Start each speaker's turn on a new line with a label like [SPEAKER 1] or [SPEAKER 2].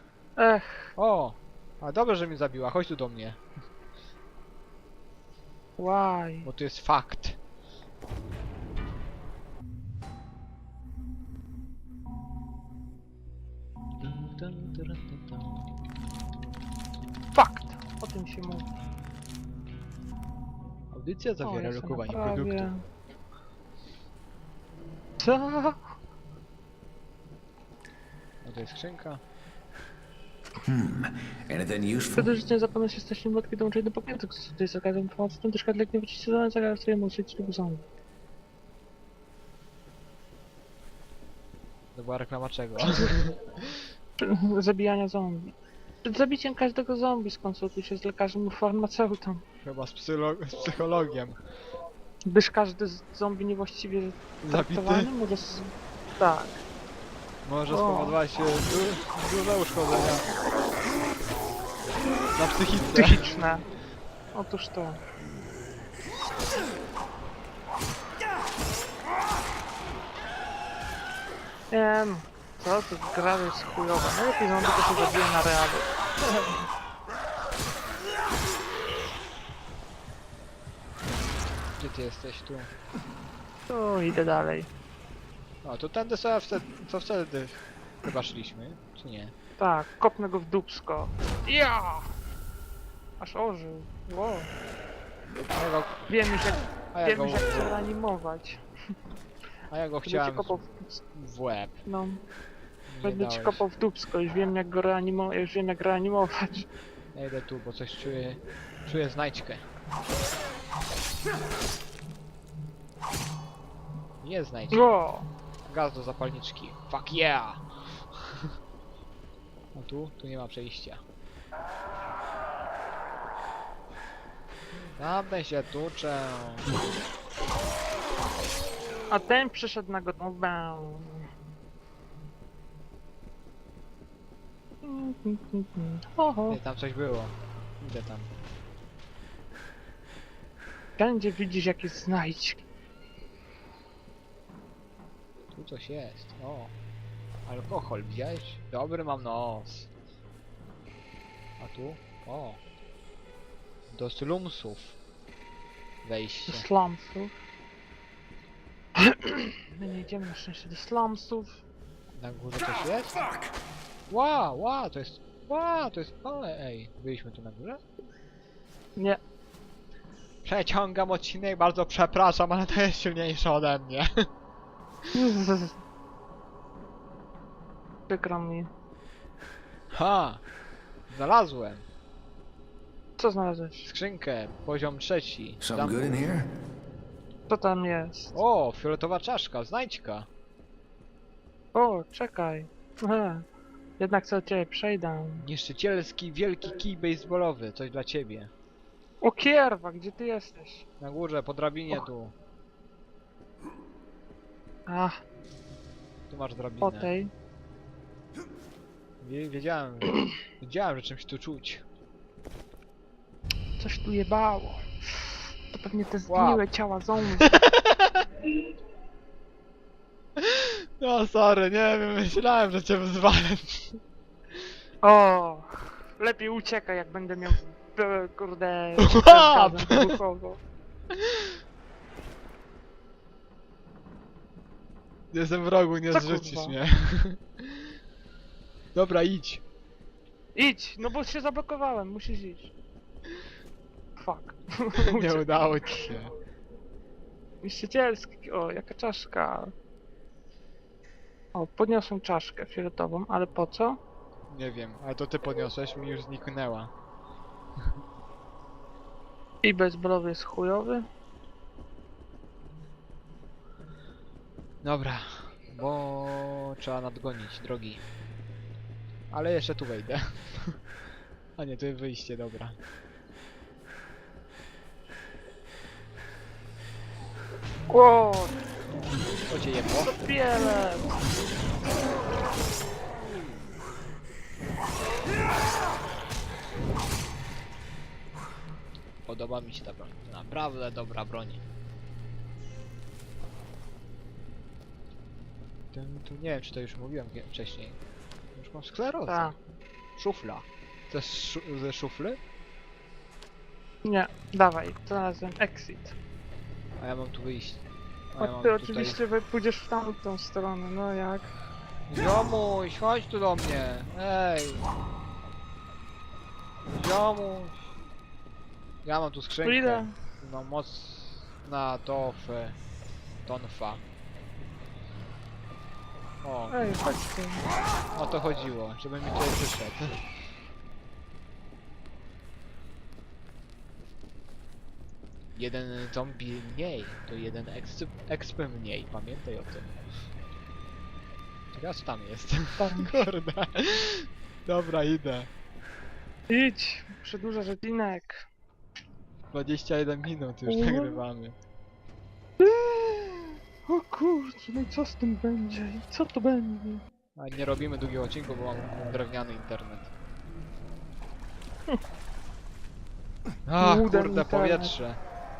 [SPEAKER 1] Ech,
[SPEAKER 2] O! A dobrze, że mnie zabiła, chodź tu do mnie,
[SPEAKER 1] why?
[SPEAKER 2] bo tu jest fakt.
[SPEAKER 1] Fakt! O tym się mówi.
[SPEAKER 2] Audycja zawiera lokowanie produktu.
[SPEAKER 1] Co?
[SPEAKER 2] No to jest skrzynka.
[SPEAKER 3] Hmm.
[SPEAKER 1] Życie zapewne się niewątpliwie dołączyć do pakietу, który jest okazją pomocy, tym też kadlek nie zadane zagrać swoje emocje lub zombie.
[SPEAKER 2] To była reklama czego?
[SPEAKER 1] Zabijania zombie. Przed zabiciem każdego zombie skonsultuj się z lekarzem lub farmaceutą,
[SPEAKER 2] Chyba z, psylo- z psychologiem.
[SPEAKER 1] gdyż każdy z zombie niewłaściwie
[SPEAKER 2] Zabity
[SPEAKER 1] traktowany może... s- Tak.
[SPEAKER 2] Może spowodować e, du- duże uszkodzenia. Na psychice.
[SPEAKER 1] Psychiczne. Otóż to. Wiem, co to gra jest chujowa. Najlepiej zombie to się zabije na realu.
[SPEAKER 2] Gdzie ty jesteś tu?
[SPEAKER 1] To idę dalej.
[SPEAKER 2] O, to tędy sobie wtedy, co wtedy chyba szliśmy, czy nie?
[SPEAKER 1] Tak, kopnę go w dupsko. Ja! Aż ożył. Wow.
[SPEAKER 2] A ja go,
[SPEAKER 1] Wiem już jak,
[SPEAKER 2] a ja
[SPEAKER 1] wiem
[SPEAKER 2] go,
[SPEAKER 1] już jak reanimować.
[SPEAKER 2] a ja go
[SPEAKER 1] Będę cię
[SPEAKER 2] chciałem
[SPEAKER 1] kopał w dupsko.
[SPEAKER 2] w łeb.
[SPEAKER 1] No,
[SPEAKER 2] Nie
[SPEAKER 1] będę ci
[SPEAKER 2] dałeś.
[SPEAKER 1] kopał w dupsko. Już wiem jak go reanimować. Już wiem jak reanimować.
[SPEAKER 2] Ja idę tu, bo coś czuję, czuję znajdźkę. Nie znajdź.
[SPEAKER 1] O!
[SPEAKER 2] Gaz do zapalniczki. Fuck yeah! A tu? Tu nie ma przejścia. Tamten się tuczę.
[SPEAKER 1] A ten przyszedł na gotowę. Oho.
[SPEAKER 2] Nie, tam coś było. Idę tam.
[SPEAKER 1] Wszędzie widzisz jakieś znajdźki.
[SPEAKER 2] Tu coś jest. O. Alkohol, widziałeś? Dobry mam nos. A tu? O. Do slumsów. Wejście.
[SPEAKER 1] Do slumsów. My nie idziemy na szczęście do slumsów.
[SPEAKER 2] Na górze coś jest? Ła, ła, to jest... Ła, to jest... O, ej, byliśmy tu na górze?
[SPEAKER 1] Nie.
[SPEAKER 2] Przeciągam odcinek, bardzo przepraszam, ale to jest silniejsze ode mnie.
[SPEAKER 1] Przykro mi.
[SPEAKER 2] Ha! Znalazłem
[SPEAKER 1] Co znalazłeś?
[SPEAKER 2] skrzynkę, poziom trzeci.
[SPEAKER 3] Something good in here?
[SPEAKER 1] Co tam jest?
[SPEAKER 2] O, fioletowa czaszka, znajdźka.
[SPEAKER 1] O, czekaj. He. Jednak co cię przejdę.
[SPEAKER 2] Niszczycielski wielki kij baseballowy, coś dla ciebie.
[SPEAKER 1] O kierwa, gdzie ty jesteś?
[SPEAKER 2] Na górze, po drabinie tu.
[SPEAKER 1] Ach,
[SPEAKER 2] Tu masz drabinę.
[SPEAKER 1] po tej.
[SPEAKER 2] Wie, wiedziałem, wiedziałem, że czymś tu czuć.
[SPEAKER 1] Coś tu jebało. To pewnie te
[SPEAKER 2] Wow.
[SPEAKER 1] zgniłe ciała zombie.
[SPEAKER 2] No sorry, nie wiem, myślałem, że cię wyzwalę.
[SPEAKER 1] O, lepiej uciekaj, jak będę miał e, kurde
[SPEAKER 2] Łap!
[SPEAKER 1] gazem wybuchową.
[SPEAKER 2] Jestem w rogu, nie
[SPEAKER 1] Co
[SPEAKER 2] zrzucisz
[SPEAKER 1] kurwa?
[SPEAKER 2] mnie. Dobra, idź.
[SPEAKER 1] Idź, no bo się zablokowałem, musisz iść. Fuck.
[SPEAKER 2] Nie
[SPEAKER 1] Uciekł.
[SPEAKER 2] udało ci się.
[SPEAKER 1] Niszczycielski, o, jaka czaszka. O, podniosłem czaszkę fioletową, ale po co?
[SPEAKER 2] Nie wiem, ale to ty podniosłeś, mi już zniknęła.
[SPEAKER 1] I bezbolowy jest chujowy.
[SPEAKER 2] Dobra, bo trzeba nadgonić drogi. Ale jeszcze tu wejdę. A nie, to jest wyjście, dobra.
[SPEAKER 1] Ło,
[SPEAKER 2] Co cię jebło? Podoba mi się ta broń. To Naprawdę dobra broń. Tym, tu nie wiem, czy to już mówiłem kie- wcześniej. Już mam sklerozę.
[SPEAKER 1] Tak.
[SPEAKER 2] Szufla. To jest szu ze szufly?
[SPEAKER 1] Nie, dawaj, znalazłem exit.
[SPEAKER 2] A ja mam tu wyjść. A
[SPEAKER 1] A
[SPEAKER 2] ja mam
[SPEAKER 1] ty
[SPEAKER 2] tutaj...
[SPEAKER 1] oczywiście wy pójdziesz w tamtą stronę, no jak?
[SPEAKER 2] Ziomuś, chodź tu do mnie. Ej. Ziomuś. Ja mam tu
[SPEAKER 1] Tu
[SPEAKER 2] skrzynkę.
[SPEAKER 1] idę.
[SPEAKER 2] No moc na tofę. Tonfa. O,
[SPEAKER 1] Ej, chodź tu.
[SPEAKER 2] o to chodziło, żebym mi tutaj przyszedł. Jeden zombie mniej, to jeden exp, exp mniej, pamiętaj o tym. Teraz tam jest.
[SPEAKER 1] Tam.
[SPEAKER 2] Kurde. Dobra, idę.
[SPEAKER 1] Idź, przedłużasz odcinek.
[SPEAKER 2] 21 minut już nagrywamy.
[SPEAKER 1] O kurczę, no i co z tym będzie? I co to będzie?
[SPEAKER 2] A nie robimy długiego odcinku, bo mam drewniany internet.
[SPEAKER 1] Wooden
[SPEAKER 2] kurde,
[SPEAKER 1] internet.
[SPEAKER 2] powietrze.